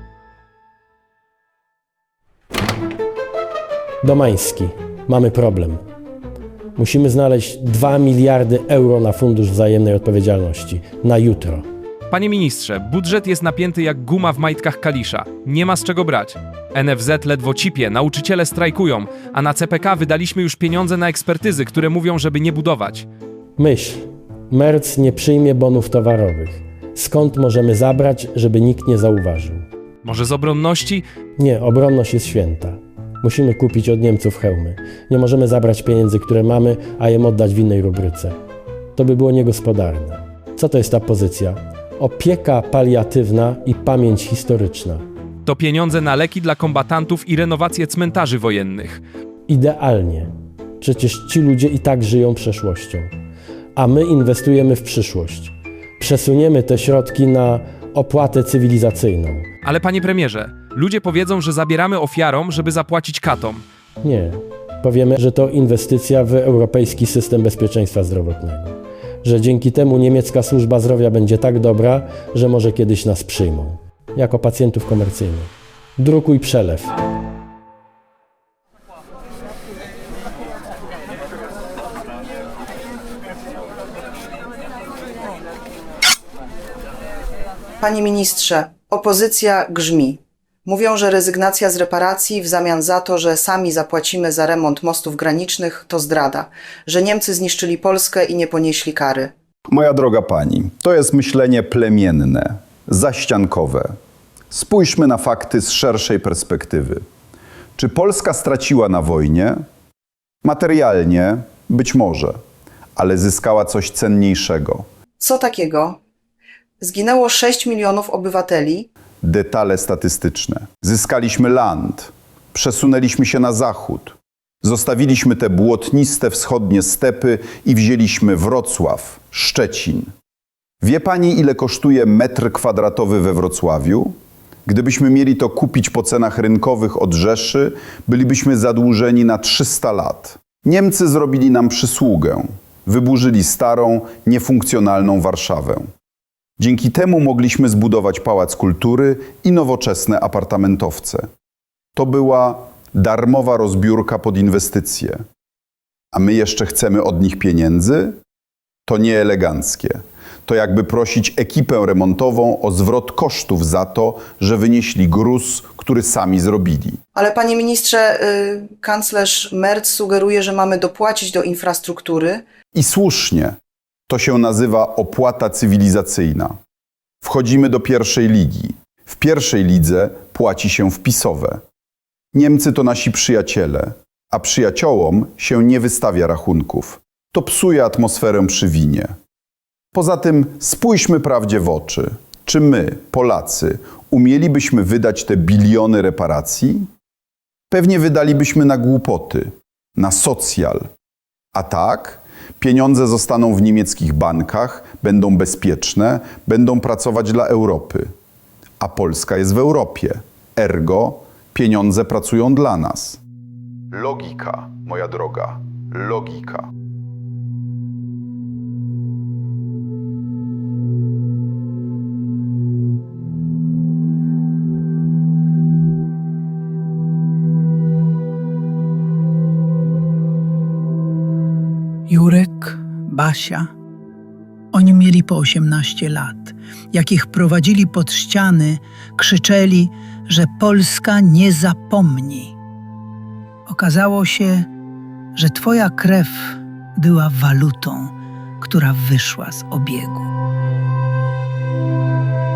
Domański, mamy problem. Musimy znaleźć 2 miliardy euro na Fundusz Wzajemnej Odpowiedzialności na jutro. Panie ministrze, budżet jest napięty jak guma w majtkach Kalisza. Nie ma z czego brać. NFZ ledwo cipie, nauczyciele strajkują, a na CPK wydaliśmy już pieniądze na ekspertyzy, które mówią, żeby nie budować. Myśl, Merc nie przyjmie bonów towarowych. Skąd możemy zabrać, żeby nikt nie zauważył? Może z obronności? Nie, obronność jest święta. Musimy kupić od Niemców hełmy. Nie możemy zabrać pieniędzy, które mamy, a jem oddać w innej rubryce. To by było niegospodarne. Co to jest ta pozycja? Opieka paliatywna i pamięć historyczna. To pieniądze na leki dla kombatantów i renowację cmentarzy wojennych. Idealnie. Przecież ci ludzie i tak żyją przeszłością. A my inwestujemy w przyszłość. Przesuniemy te środki na opłatę cywilizacyjną. Ale panie premierze, ludzie powiedzą, że zabieramy ofiarom, żeby zapłacić katom. Nie. Powiemy, że to inwestycja w europejski system bezpieczeństwa zdrowotnego. Że dzięki temu niemiecka służba zdrowia będzie tak dobra, że może kiedyś nas przyjmą. Jako pacjentów komercyjnych. Drukuj przelew. Panie ministrze, opozycja grzmi. Mówią, że rezygnacja z reparacji w zamian za to, że sami zapłacimy za remont mostów granicznych, to zdrada, że Niemcy zniszczyli Polskę i nie ponieśli kary. Moja droga pani, to jest myślenie plemienne, zaściankowe. Spójrzmy na fakty z szerszej perspektywy. Czy Polska straciła na wojnie? Materialnie być może, ale zyskała coś cenniejszego. Co takiego? Zginęło 6 milionów obywateli, Detale statystyczne. Zyskaliśmy land, przesunęliśmy się na zachód, zostawiliśmy te błotniste wschodnie stepy i wzięliśmy Wrocław, Szczecin. Wie pani, ile kosztuje metr kwadratowy we Wrocławiu? Gdybyśmy mieli to kupić po cenach rynkowych od Rzeszy, bylibyśmy zadłużeni na 300 lat. Niemcy zrobili nam przysługę. Wyburzyli starą, niefunkcjonalną Warszawę. Dzięki temu mogliśmy zbudować pałac kultury i nowoczesne apartamentowce. To była darmowa rozbiórka pod inwestycje. A my jeszcze chcemy od nich pieniędzy? To nieeleganckie. To jakby prosić ekipę remontową o zwrot kosztów za to, że wynieśli gruz, który sami zrobili. ale panie ministrze, y, kanclerz Merz sugeruje, że mamy dopłacić do infrastruktury. I słusznie. To się nazywa opłata cywilizacyjna. Wchodzimy do pierwszej ligi. W pierwszej lidze płaci się wpisowe. Niemcy to nasi przyjaciele, a przyjaciołom się nie wystawia rachunków. To psuje atmosferę przy winie. Poza tym spójrzmy prawdzie w oczy. Czy my, Polacy, umielibyśmy wydać te biliony reparacji? Pewnie wydalibyśmy na głupoty, na socjal. A tak, pieniądze zostaną w niemieckich bankach, będą bezpieczne, będą pracować dla Europy. A Polska jest w Europie. Ergo, pieniądze pracują dla nas. Logika, moja droga, logika. Jurek Basia. Oni mieli po 18 lat. Jak ich prowadzili pod ściany, krzyczeli, że Polska nie zapomni. Okazało się, że twoja krew była walutą, która wyszła z obiegu.